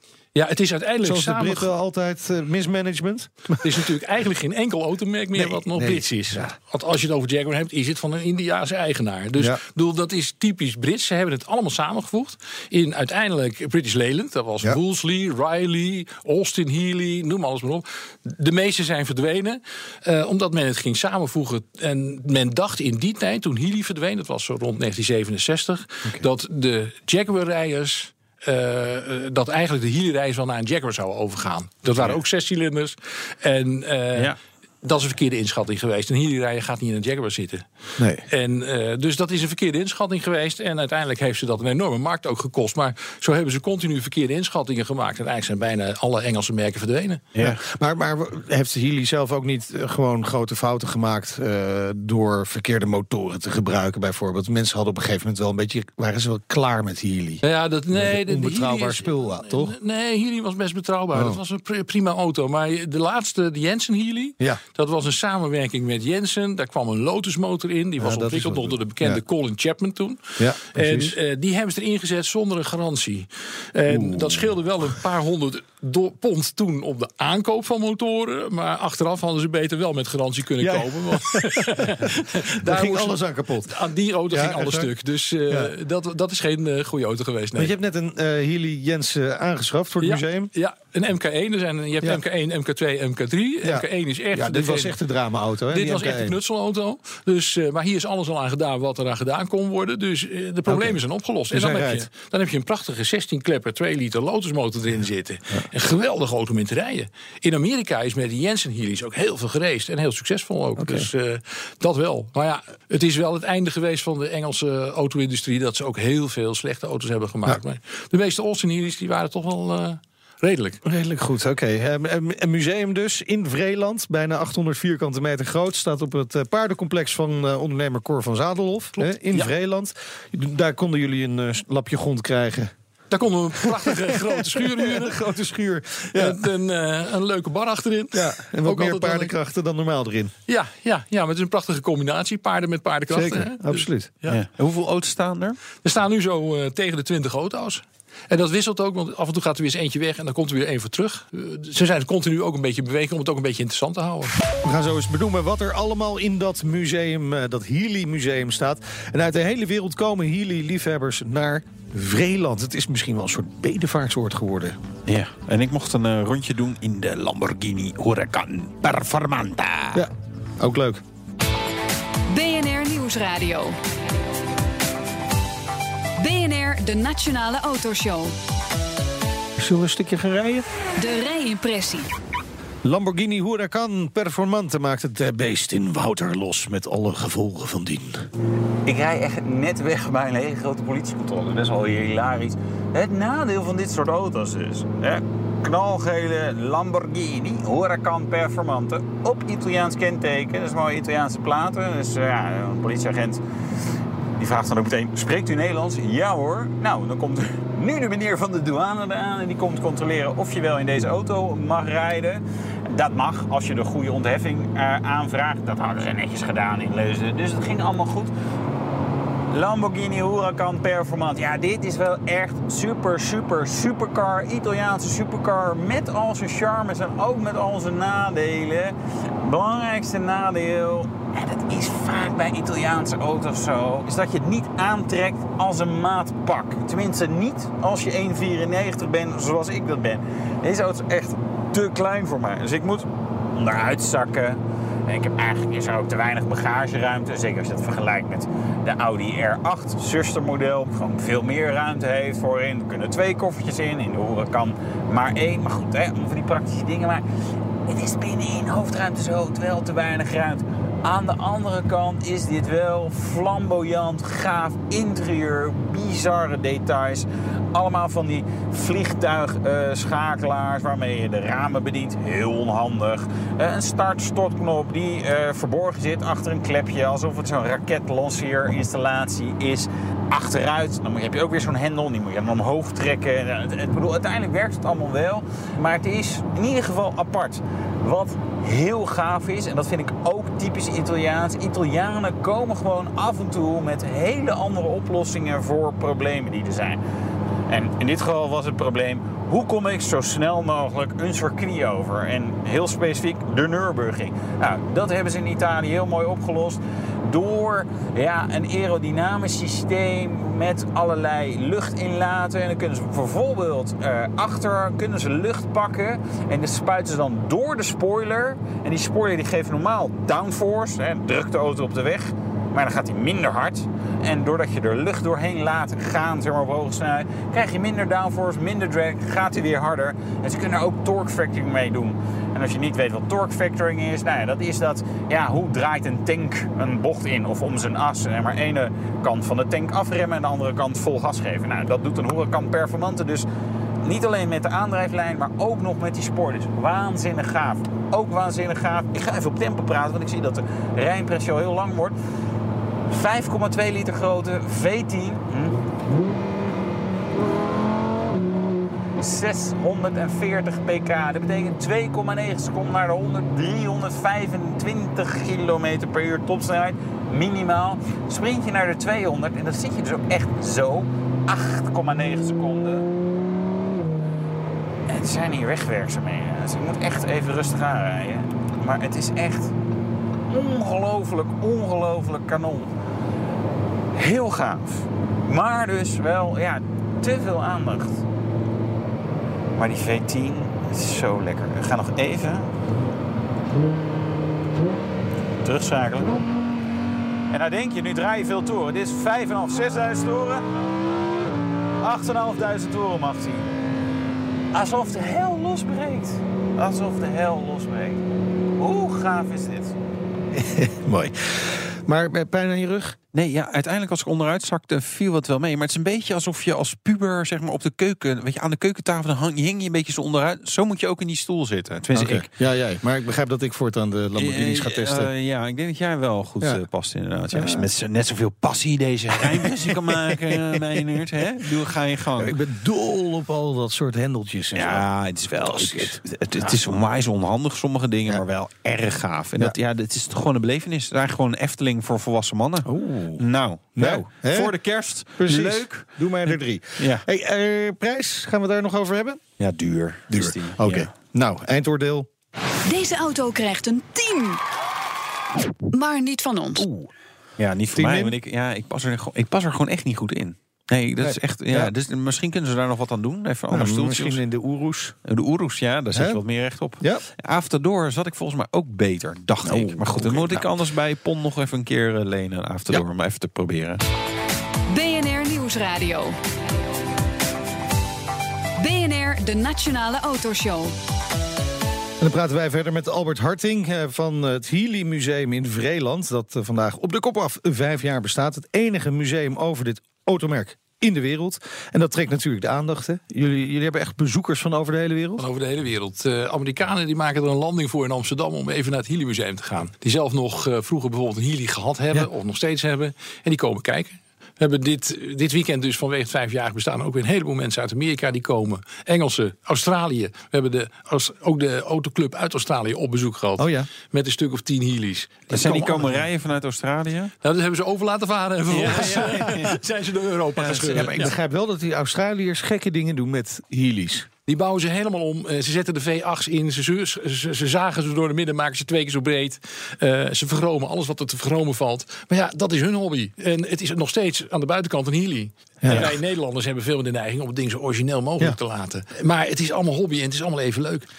Ja, het is uiteindelijk Zoals de samen... Britten altijd eh, mismanagement. Het is natuurlijk eigenlijk geen enkel automerk meer Nee, wat nog nee. Brits is. Ja. Want als je het over Jaguar hebt, is het van een Indiaanse eigenaar. Dus Ja. bedoel, dat is typisch Brits. Ze hebben het allemaal samengevoegd in uiteindelijk British Leyland. Dat was Ja. Wolseley, Riley, Austin Healy, noem alles maar op. De meeste zijn verdwenen, eh, omdat men het ging samenvoegen. En men dacht in die tijd, toen Healy verdween, dat was zo rond 1967, dat de Jaguar-rijders eh, eh, dat eigenlijk de Healy-rijders wel naar een Jaguar zouden overgaan. Dat waren ook zes cilinders. En eh, Ja. Dat is een verkeerde inschatting geweest. Een Healy rijder gaat niet in een Jaguar zitten. Nee. En, eh, dus dat is een verkeerde inschatting geweest. En uiteindelijk heeft ze dat een enorme markt ook gekost. Maar zo hebben ze continu verkeerde inschattingen gemaakt. En eigenlijk zijn bijna alle Engelse merken verdwenen. Ja. Maar, maar heeft Healy zelf ook niet eh, gewoon grote fouten gemaakt eh, door verkeerde motoren te gebruiken, bijvoorbeeld? Mensen hadden op een gegeven moment wel een beetje, waren ze wel klaar met Healy? Nou Ja, dat, nee, de, de Onbetrouwbaar is- spul, toch? Nee, Healy was best betrouwbaar. Oh. Dat was een pri- prima auto. Maar de laatste, de Jensen Healy, Ja. Dat was een samenwerking met Jensen. Daar kwam een Lotus motor in. Die was ontwikkeld door de bekende. Colin Chapman toen. Ja, en eh, die hebben ze erin gezet zonder een garantie. En dat scheelde wel een paar honderd pond toen op de aankoop van motoren. Maar achteraf hadden ze beter wel met garantie kunnen Ja. kopen. Want Daar ging alles aan kapot. Aan die auto Ja, ging alles stuk. Dus eh, Ja. dat, dat is geen eh, goede auto geweest. Nee. Want je hebt net een eh Healy Jensen aangeschaft voor het museum. Ja, een MK1. Er zijn, je hebt Ja. MK1, MK2, MK3. Ja. MK1 is echt... Ja, dit was echt een drama-auto. Dit was echt MK1. een knutselauto. Dus, maar hier is alles al aan gedaan wat er aan gedaan kon worden. Dus de problemen zijn opgelost. Dus en dan heb, je, dan heb je een prachtige 16 klepper 2 liter Lotus motor erin zitten. Een geweldige auto om in te rijden. In Amerika is met die Jensen Healys ook heel veel gereisd. En heel succesvol ook. Dus eh, dat wel. Maar ja, het is wel het einde geweest van de Engelse auto-industrie. Dat ze ook heel veel slechte auto's hebben gemaakt. Maar de meeste Austin Healys die waren toch wel eh, redelijk. Redelijk goed, oké. Ehm, Een museum dus in Vreeland, bijna 800 vierkante meter groot. Staat op het eh, paardencomplex van eh, ondernemer Cor van Zadelhof in ja. Vreeland. Daar konden jullie een eh, lapje grond krijgen. Daar konden we een prachtige grote schuur huren. Een grote schuur. Ja. Met een, eh, een leuke bar achterin. Ja, en wat Ook meer paardenkrachten dan normaal erin. Ja, ja, ja, maar het is een prachtige combinatie. Paarden met paardenkrachten. Zeker, hè. Dus, absoluut. ja. Ja. En hoeveel auto's staan er? Er staan nu zo eh, tegen de 20 auto's. En dat wisselt ook, want af en toe gaat er weer eens eentje weg en dan komt er weer één voor terug. Eh, ze zijn continu ook een beetje in beweging om het ook een beetje interessant te houden. We gaan zo eens benoemen wat er allemaal in dat museum, eh, dat Healy Museum staat. En uit de hele wereld komen Healy-liefhebbers naar Vreeland. Het is misschien wel een soort bedevaartsoord geworden. Ja. En ik mocht een eh, rondje doen in de Lamborghini Huracan Performanta. Ja, ook leuk. BNR Nieuwsradio. BNR, de Nationale Autoshow. Zullen we een stukje gaan rijden? De rijimpressie. Lamborghini Huracan Performante maakt het eh, beest in Wouter los met alle gevolgen van dien. Ik rij echt net weg bij een hele grote politiecontrole. Best wel hilarisch. Het nadeel van dit soort auto's is... Hè, knalgele Lamborghini Huracan Performante op Italiaans kenteken. Dat is mooi Italiaanse platen. Dus eh, ja, een politieagent die vraagt dan ook meteen... Spreekt u Nederlands? Ja hoor. Nou, dan komt nu de meneer van de douane eraan... en die komt controleren of je wel in deze auto mag rijden. Dat mag als je de goede ontheffing eh, aanvraagt. Dat hadden ze netjes gedaan in Leusden. Dus het ging allemaal goed. Lamborghini Huracan Performant. Ja, dit is wel echt super, super, supercar. Italiaanse supercar met al zijn charmes en ook met al zijn nadelen. Belangrijkste nadeel, en dat is vaak bij Italiaanse auto's zo, is dat je het niet aantrekt als een maatpak. Tenminste niet als je 1,94 bent zoals ik dat ben. Deze auto is echt te klein voor mij. Dus ik moet onderuit zakken. En ik heb eigenlijk is er ook te weinig bagageruimte. Zeker als je het vergelijkt met de Audi R8 zustermodel. Gewoon veel meer ruimte heeft voorin. Er kunnen twee koffertjes in. In de Huracan maar één. Maar goed, hè, voor die praktische dingen. Maar het is binnen in hoofdruimte zo wel te weinig ruimte. Aan de andere kant is dit wel flamboyant, gaaf interieur, bizarre details. Allemaal van die vliegtuigschakelaars waarmee je de ramen bedient. Heel onhandig. Eh, een start-stop-knop die eh, verborgen zit achter een klepje. Alsof het zo'n raketlanceerinstallatie is. Achteruit, dan heb je ook weer zo'n hendel. Die moet je dan omhoog trekken. Ik bedoel, uiteindelijk werkt het allemaal wel. Maar het is in ieder geval apart. Wat heel gaaf is, en dat vind ik ook typisch Italiaans. Italianen komen gewoon af en toe met hele andere oplossingen voor problemen die er zijn. En in dit geval was het probleem, hoe kom ik zo snel mogelijk een circuit over? En heel specifiek de Nürburgring. Nou, dat hebben ze in Italië heel mooi opgelost door ja, een aerodynamisch systeem met allerlei lucht inlaten. En dan kunnen ze bijvoorbeeld eh, achter kunnen ze lucht pakken en dat spuiten ze dan door de spoiler. En die spoiler die geeft normaal downforce, hè, drukt de auto op de weg. Maar dan gaat hij minder hard. En doordat je er lucht doorheen laat gaan, zeg maar op hoge snelheid, krijg je minder downforce, minder drag, gaat hij weer harder. En ze kunnen er ook torque factoring mee doen. En als je niet weet wat torque factoring is, nou ja, dat is dat, ja, hoe draait een tank een bocht in of om zijn as. En maar ene kant van de tank afremmen en de andere kant vol gas geven. Nou, dat doet een Huracan Performante dus niet alleen met de aandrijflijn, maar ook nog met die spoilers. Waanzinnig gaaf. Ook waanzinnig gaaf. Ik ga even op tempo praten, want ik zie dat de rijimpressie al heel lang wordt. 5,2 liter grote V10. Hm. 640 pk. Dat betekent 2,9 seconden naar de 100. 325 km per uur topsnelheid. Minimaal. Sprint je naar de 200 en dan zit je dus ook echt zo. 8,9 seconden. Het zijn hier wegwerkzaamheden. Dus ik moet echt even rustig aanrijden. Maar het is echt ongelooflijk, ongelooflijk kanon. Heel gaaf. Maar dus wel, ja, te veel aandacht. Maar die V10 is zo lekker. We gaan nog even terugschakelen. En nou denk je, nu draai je veel toren. Dit is 5.500, 6.000 toren. 8.500 toren mag hij. Alsof de hel losbreekt. Alsof de hel losbreekt. Hoe gaaf is dit? Mooi. Maar eh, pijn aan je rug? Nee, ja, uiteindelijk als ik onderuit zakte, viel het wel mee. Maar het is een beetje alsof je als puber, zeg maar, op de keuken, weet je, aan de keukentafel dan hang, hing je een beetje zo onderuit. Zo moet je ook in die stoel zitten. Tenminste, ik. Ja, jij. Maar ik begrijp dat ik voortaan de Lamborghinis ga Eh, testen. eh, ja, ik denk dat jij wel goed Ja. eh, past inderdaad. Ja, als je met zo- net zoveel passie deze rijmpressie kan maken, Meijnerd, hè? Doe, ga je gang. ik ben dol op al dat soort hendeltjes. En zo. Ja, het is wel. Het, het, het is onwijs onhandig, sommige dingen, maar wel erg gaaf. En dat, ja, het is toch gewoon een belevenis. Het is eigenlijk gewoon een Efteling voor volwassen mannen. Oeh. Nou, nou hè? voor de kerst. Precies. Leuk. Doe maar er drie. Ja. Hey, eh, prijs, gaan we daar nog over hebben? Ja, duur. die. Oké. Ja. Nou, eindoordeel. Deze auto krijgt een 10. Maar niet van ons. Ja, niet Tien mij. Want ik, ja, ik, pas er, gewoon- ik pas er gewoon echt niet goed in. Nee, dat is echt. Ja, Ja. Dus, misschien kunnen ze daar nog wat aan doen. Even Nou, anders stoeltjes. misschien in de Oeroes. De Oeroes, ja, daar zet Hè? je wat meer recht op. Ja. Afterdoor zat ik volgens mij ook beter, dacht Oh, ik. Maar goed, dan moet ik nou. anders bij Pon nog even een keer eh, lenen. Afterdoor, om even te proberen. BNR Nieuwsradio. BNR, de Nationale Autoshow. En dan praten wij verder met Albert Harting eh, van het Healy Museum in Vreeland. Dat eh, vandaag op de kop af vijf jaar bestaat. Het enige museum over dit automerk in de wereld. En dat trekt natuurlijk de aandacht. Hè? Jullie, jullie hebben echt bezoekers van over de hele wereld? Van over de hele wereld. Eh, Amerikanen die maken er een landing voor in Amsterdam om even naar het Healy Museum te gaan. Die zelf nog eh, vroeger bijvoorbeeld een Healy gehad hebben Ja. of nog steeds hebben. En die komen kijken. We hebben dit, dit weekend dus vanwege het vijfjarig bestaan ook weer een heleboel mensen uit Amerika die komen. Engelsen, Australië. We hebben de, ook de autoclub uit Australië op bezoek gehad. Oh ja. Met een stuk of tien Healy's. Dat zijn die komen rijden vanuit Australië? Nou, dat hebben ze over laten varen en vervolgens zijn ze door Europa Ja, gescheurd. maar ik begrijp wel dat die Australiërs gekke dingen doen met Healy's. Die bouwen ze helemaal om. Eh, ze zetten de V8's in. Ze, zagen ze door de midden, maken ze twee keer zo breed. Eh, ze vergromen alles wat er te vergromen valt. Maar ja, dat is hun hobby. En het is nog steeds aan de buitenkant een Healy. En wij Nederlanders hebben veel meer de neiging om het ding zo origineel mogelijk te laten. Maar het is allemaal hobby en het is allemaal even leuk.